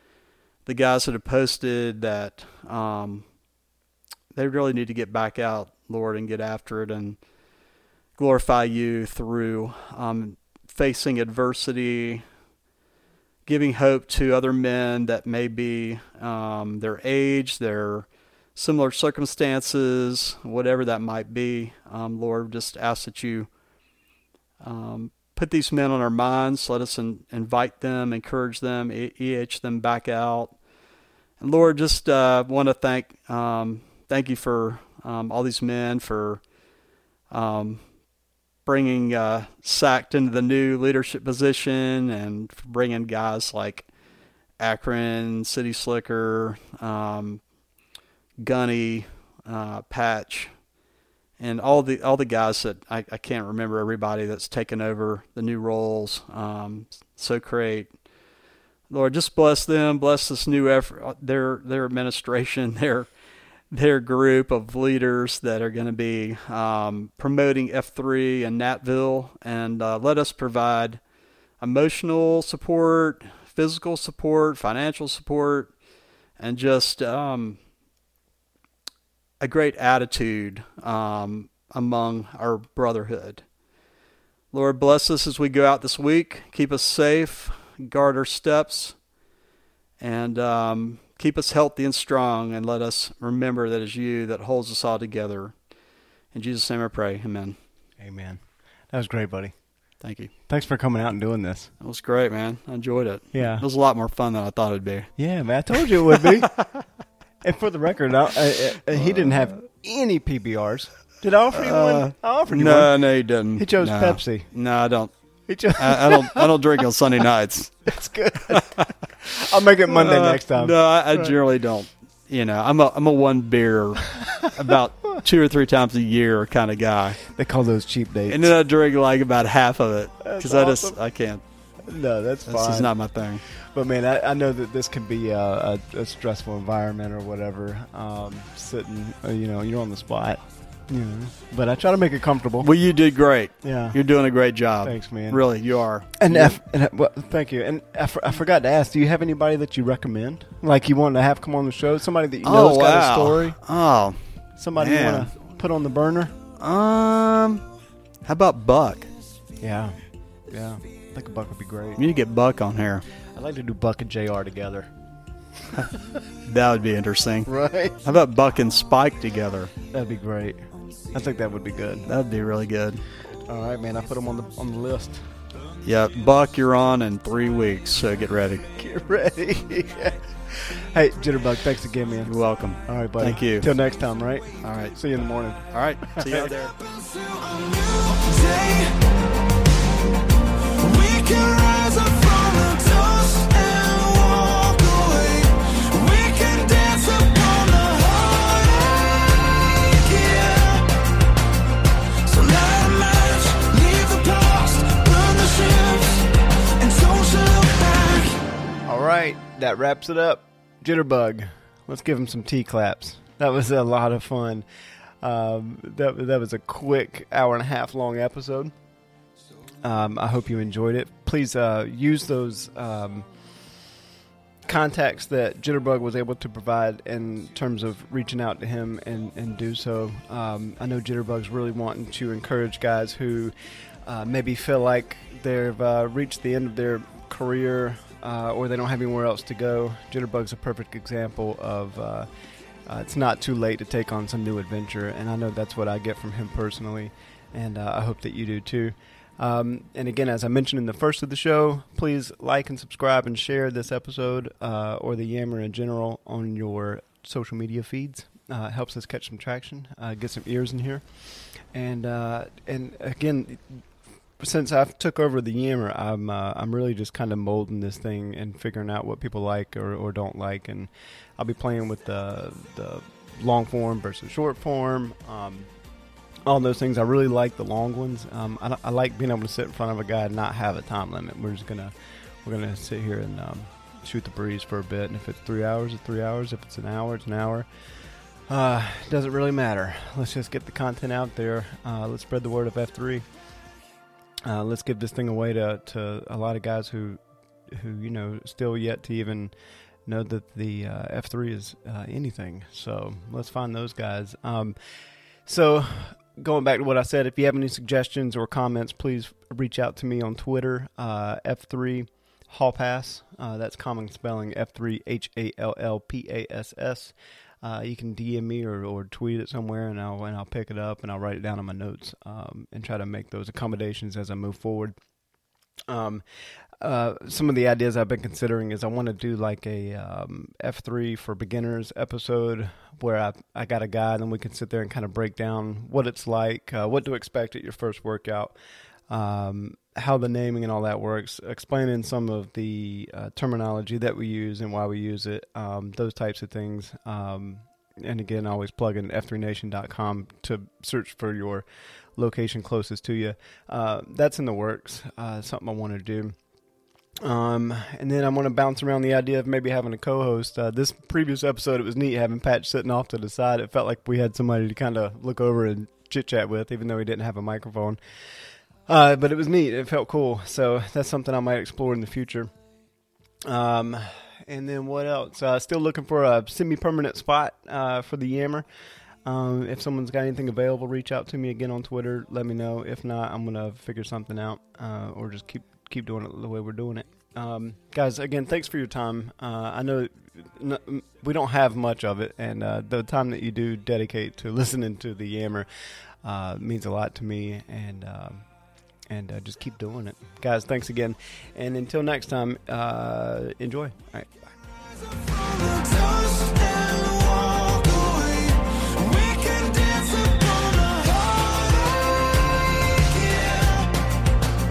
the guys that have posted that um, they really need to get back out, Lord, and get after it and glorify you through um, facing adversity, giving hope to other men that may be um, their age, their similar circumstances, whatever that might be. Um, Lord, just ask that you um, put these men on our minds. Let us in, invite them, encourage them, e- EH them back out. And Lord, just uh, want to thank um, thank you for um, all these men for um, bringing uh, Sacked into the new leadership position and for bringing guys like Akron, City Slicker, um, Gunny, uh, Patch, and all the all the guys that I, I can't remember everybody that's taken over the new roles. Um, so great, Lord, just bless them, bless this new effort, uh, their their administration, their their group of leaders that are going to be um, promoting F3 in Natville, and uh, let us provide emotional support, physical support, financial support, and just um, a great attitude um, among our brotherhood. Lord, bless us as we go out this week. Keep us safe, guard our steps, and um, keep us healthy and strong. And let us remember that it's you that holds us all together. In Jesus' name I pray. Amen. Amen. That was great, buddy. Thank you. Thanks for coming out and doing this. That was great, man. I enjoyed it. Yeah. It was a lot more fun than I thought it'd be. Yeah, man. I told you it would be. and for the record, I, I, I, he didn't have any PBRs. Did I offer you one? I offered you Uh, No, one. no, you didn't. He chose No. Pepsi. No, I don't. He chose, I, I don't. I don't drink on Sunday nights. that's good. I'll make it Monday Uh, next time. No, I, I generally don't. You know, I'm a I'm a one beer about two or three times a year kind of guy, They call those cheap dates. and uh, then I drink like about half of it That's because I just awesome. I can't. no, that's fine. This is not my thing. But man, I, I know that this can be a, a, a stressful environment or whatever. Um, sitting, uh, you know, you're on the spot. You know, but I try to make it comfortable. Well, you did great. yeah. You're doing a great job. Thanks, man. Really, you are. And, I f and I- well, thank you. And I, for, I forgot to ask, do you have anybody that you recommend? Like you want to have come on the show? Somebody that you know has got a story? Oh, Somebody you Man. want to put on the burner? um, how about Buck? Yeah. Yeah. I think a Buck would be great. You need to get Buck on here. I'd like to do Buck and JR together. That would be interesting. Right? How about Buck and Spike together? That'd be great. I think that would be good. That'd be really good. All right, man. I put them on the on the list. Yeah, Buck, you're on in three weeks, so get ready. Get ready. hey, Jitterbug, thanks again, man. You're welcome. All right, buddy. Thank you. Till next time, right? All right. See you in the morning. All right. See you out there. All right, that wraps it up. Jitterbug, let's give him some tea claps. That was a lot of fun. Um, that that was a quick hour and a half long episode. Um, I hope you enjoyed it. Please uh, use those um, contacts that Jitterbug was able to provide in terms of reaching out to him and, and do so. Um, I know Jitterbug's really wanting to encourage guys who uh, maybe feel like they've uh, reached the end of their career uh, or they don't have anywhere else to go. Jitterbug's a perfect example of. Uh, uh, it's not too late to take on some new adventure, and I know that's what I get from him personally, and uh, I hope that you do too. Um, and again, as I mentioned in the first of the show, please like and subscribe and share this episode uh, or the Yammer in general on your social media feeds. Uh, it helps us catch some traction, uh, get some ears in here, and uh, and again, since I've took over the Yammer, I'm uh, I'm really just kind of molding this thing and figuring out what people like or, or don't like, and I'll be playing with the the long form versus short form. Um, all those things. I really like the long ones. Um, I, I like being able to sit in front of a guy and not have a time limit. We're just gonna we're gonna sit here and um, shoot the breeze for a bit. And if it's three hours, it's three hours. If it's an hour, it's an hour. Uh, doesn't really matter. Let's just get the content out there. Uh, let's spread the word of F3. Uh, let's give this thing away to, to a lot of guys who who you know still yet to even know that the uh, F3 is uh, anything. So let's find those guys. Um, so going back to what I said, if you have any suggestions or comments, please reach out to me on Twitter, uh, F3 Hall Pass. Uh, that's common spelling F3 H A L L P A S S. Uh, you can DM me or, or tweet it somewhere, and I'll and I'll pick it up and I'll write it down in my notes um, and try to make those accommodations as I move forward. Um, uh, some of the ideas I've been considering is I want to do like a um, F3 for beginners episode where I, I got a guy and then we can sit there and kind of break down what it's like, uh, what to expect at your first workout, um, how the naming and all that works, explaining some of the uh, terminology that we use and why we use it, um, those types of things. Um, and again, always plug in f3nation.com to search for your location closest to you. Uh, that's in the works. Uh, something I want to do. Um, and then I'm going to bounce around the idea of maybe having a co-host. Uh, this previous episode, it was neat having Patch sitting off to the side. It felt like we had somebody to kind of look over and chit chat with, even though he didn't have a microphone. Uh, but it was neat. It felt cool. So that's something I might explore in the future. Um, and then what else? Uh, still looking for a semi-permanent spot uh, for the Yammer. Um, if someone's got anything available, reach out to me again on Twitter. Let me know. If not, I'm gonna figure something out, uh, or just keep keep doing it the way we're doing it. Um, guys, again, thanks for your time. Uh, I know n- we don't have much of it, and uh, the time that you do dedicate to listening to the Yammer uh, means a lot to me. And um, and uh, just keep doing it, guys. Thanks again, and until next time, uh, enjoy. All right. From the dust